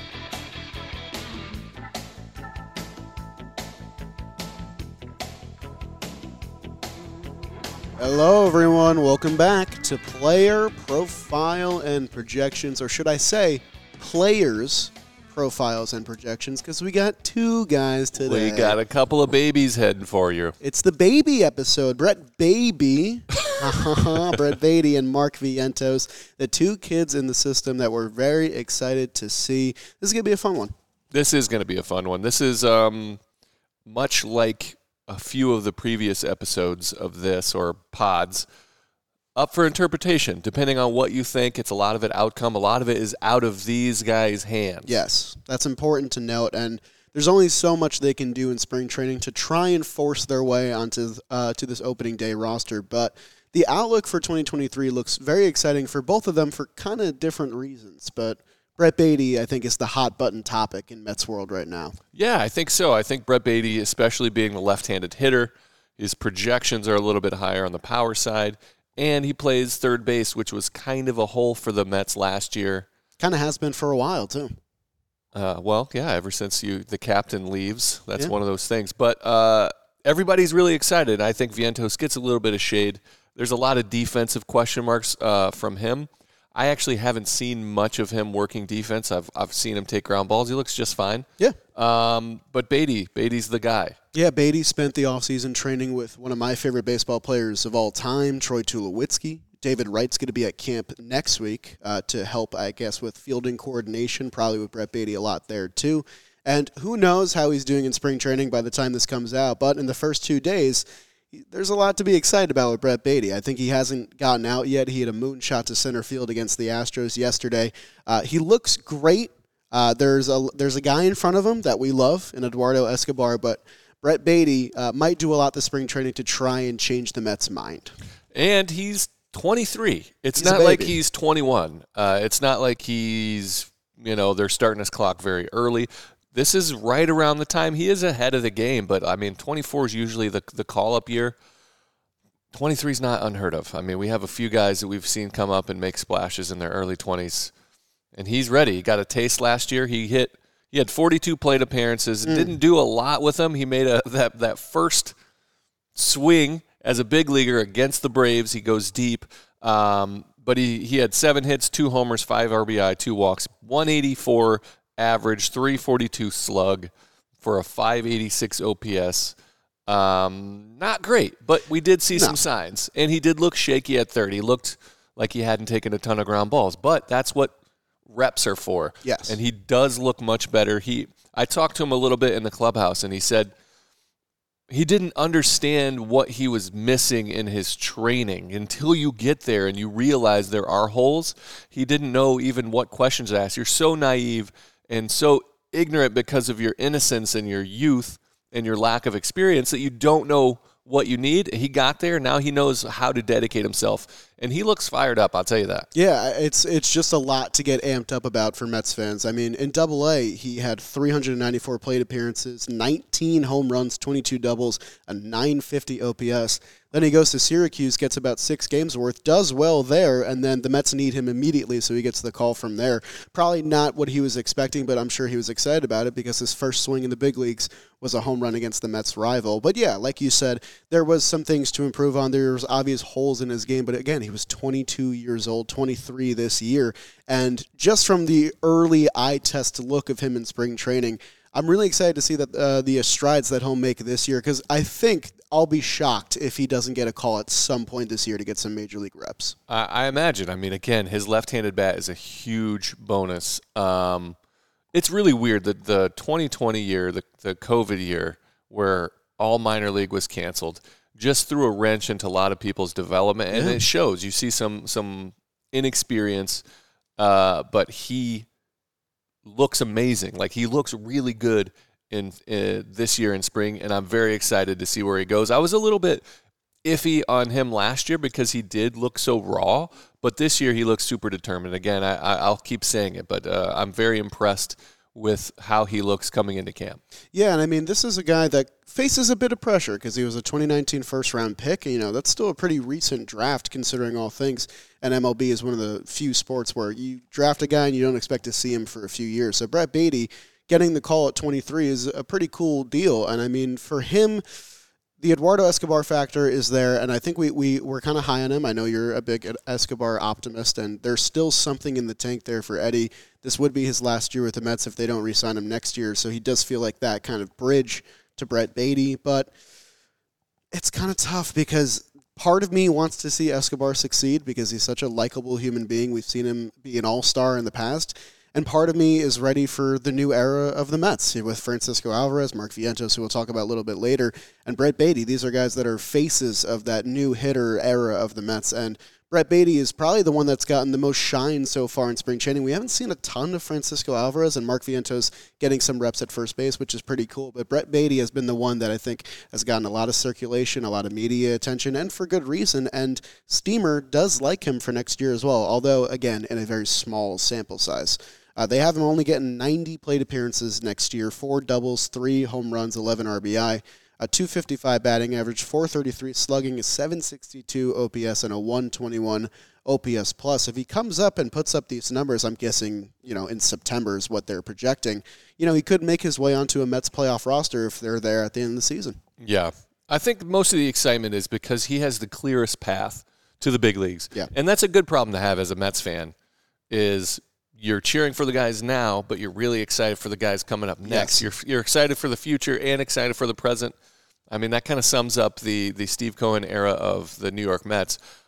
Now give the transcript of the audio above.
Hello, everyone. Welcome back to Player Profile and Projections, or should I say, Players Profiles and Projections, because we got two guys today. We got a couple of babies heading for you. It's the baby episode. Brett Baby, Brett Baty, and Mark Vientos, the two kids in the system that we're very excited to see. This is going to be a fun one. This is going to be a fun one. This is um, much like a few of the previous episodes of this or pods up for interpretation depending on what you think it's a lot of it outcome a lot of it is out of these guys hands Yes, that's important to note. And there's only so much they can do in spring training to try and force their way onto uh, to this opening day roster. But the outlook for 2023 looks very exciting for both of them for kind of different reasons. But Brett Baty, I think, is the hot button topic in Mets world right now. yeah i think so i think brett baty especially being the left-handed hitter his projections are a little bit higher on the power side and he plays third base which was kind of a hole for the mets last year Kind of has been for a while too. Uh, well, yeah, ever since you the captain leaves, that's Yeah. one of those things. But uh, everybody's really excited. I think Vientos gets a little bit of shade. There's a lot of defensive question marks uh, from him. I actually haven't seen much of him working defense. I've I've seen him take ground balls. He looks just fine. Yeah. Um, but Baty, Baty's the guy. Yeah, Baty spent the offseason training with one of my favorite baseball players of all time, Troy Tulowitzki. David Wright's going to be at camp next week uh, to help, I guess, with fielding coordination, probably with Brett Baty a lot there too. And who knows how he's doing in spring training by the time this comes out. But in the first two days, there's a lot to be excited about with Brett Baty. I think he hasn't gotten out yet. He had a moonshot to center field against the Astros yesterday. Uh, he looks great. Uh, there's a there's a guy in front of him that we love in Eduardo Escobar, but Brett Baty uh, might do a lot this spring training to try and change the Mets' mind. and he's 23. It's He's not like he's 21. Uh, it's not like he's, you know, they're starting his clock very early. This is right around the time he is ahead of the game, but I mean, 24 is usually the the call up year. 23 is not unheard of. I mean, we have a few guys that we've seen come up and make splashes in their early 20s, and he's ready. He got a taste last year. He hit. He had 42 plate appearances. Didn't do a lot with them. He made a that that first swing as a big leaguer against the Braves. He goes deep. Um, but he, he had seven hits, two homers, five RBI, two walks, 184 average, 342 slug for a 586 OPS. Um, not great, but we did see some signs. And he did look shaky at third. He looked like he hadn't taken a ton of ground balls, but that's what reps are for. Yes. And he does look much better. He I talked to him a little bit in the clubhouse and he said he didn't understand what he was missing in his training until you get there and you realize there are holes. He didn't know even what questions to ask. You're so naive and so ignorant because of your innocence and your youth and your lack of experience that you don't know what you need. He got there, now he knows how to dedicate himself. And he looks fired up, I'll tell you that. Yeah, it's it's just a lot to get amped up about for Mets fans. I mean, in Double A, he had 394 plate appearances, 19 home runs, 22 doubles, a 950 OPS. Then he goes to Syracuse, gets about six games worth, does well there, and then the Mets need him immediately, so he gets the call from there. Probably not what he was expecting, but I'm sure he was excited about it because his first swing in the big leagues was a home run against the Mets rival. But yeah, like you said, there was some things to improve on. There was obvious holes in his game, but again, he was 22 years old, 23 this year, and just from the early eye test look of him in spring training, I'm really excited to see that uh, the strides that he'll make this year because I think I'll be shocked if he doesn't get a call at some point this year to get some major league reps. I, I imagine. I mean, again, his left-handed bat is a huge bonus. Um, it's really weird that the 2020 year, the, the COVID year, where all minor league was canceled, just threw a wrench into a lot of people's development, and Yeah. it shows. You see some some inexperience, uh, but he looks amazing. Like he looks really good in uh, this year in spring, and I'm very excited to see where he goes. I was a little bit iffy on him last year because he did look so raw, but this year he looks super determined. Again, I, I, I'll keep saying it, but uh, I'm very impressed with how he looks coming into camp. Yeah, and I mean, this is a guy that faces a bit of pressure because he was a 2019 first round pick. You know, that's still a pretty recent draft considering all things. And MLB is one of the few sports where you draft a guy and you don't expect to see him for a few years. So Brett Baty getting the call at 23 is a pretty cool deal. And I mean, for him, the Eduardo Escobar factor is there, and I think we, we we're kind of high on him. I know you're a big Escobar optimist, and there's still something in the tank there for Eddie. This would be his last year with the Mets if they don't re-sign him next year, so he does feel like that kind of bridge to Brett Baty. But it's kind of tough because part of me wants to see Escobar succeed because he's such a likable human being. We've seen him be an all-star in the past. And part of me is ready for the new era of the Mets with Francisco Alvarez, Mark Vientos, who we'll talk about a little bit later, and Brett Baty. These are guys that are faces of that new hitter era of the Mets. And Brett Baty is probably the one that's gotten the most shine so far in spring training. We haven't seen a ton of Francisco Alvarez and Mark Vientos getting some reps at first base, which is pretty cool. But Brett Baty has been the one that I think has gotten a lot of circulation, a lot of media attention, and for good reason. And Steamer does like him for next year as well, although, again, in a very small sample size. Uh, they have him only getting 90 plate appearances next year, four doubles, three home runs, 11 RBI, a 255 batting average, 433 slugging, a 762 OPS, and a 121 OPS plus. If he comes up and puts up these numbers, I'm guessing, you know, in September is what they're projecting, you know, he could make his way onto a Mets playoff roster if they're there at the end of the season. Yeah. I think most of the excitement is because he has the clearest path to the big leagues. Yeah. And that's a good problem to have as a Mets fan is you're cheering for the guys now, but you're really excited for the guys coming up next. Yes. You're you're excited for the future and excited for the present. I mean, that kind of sums up the the Steve Cohen era of the New York Mets.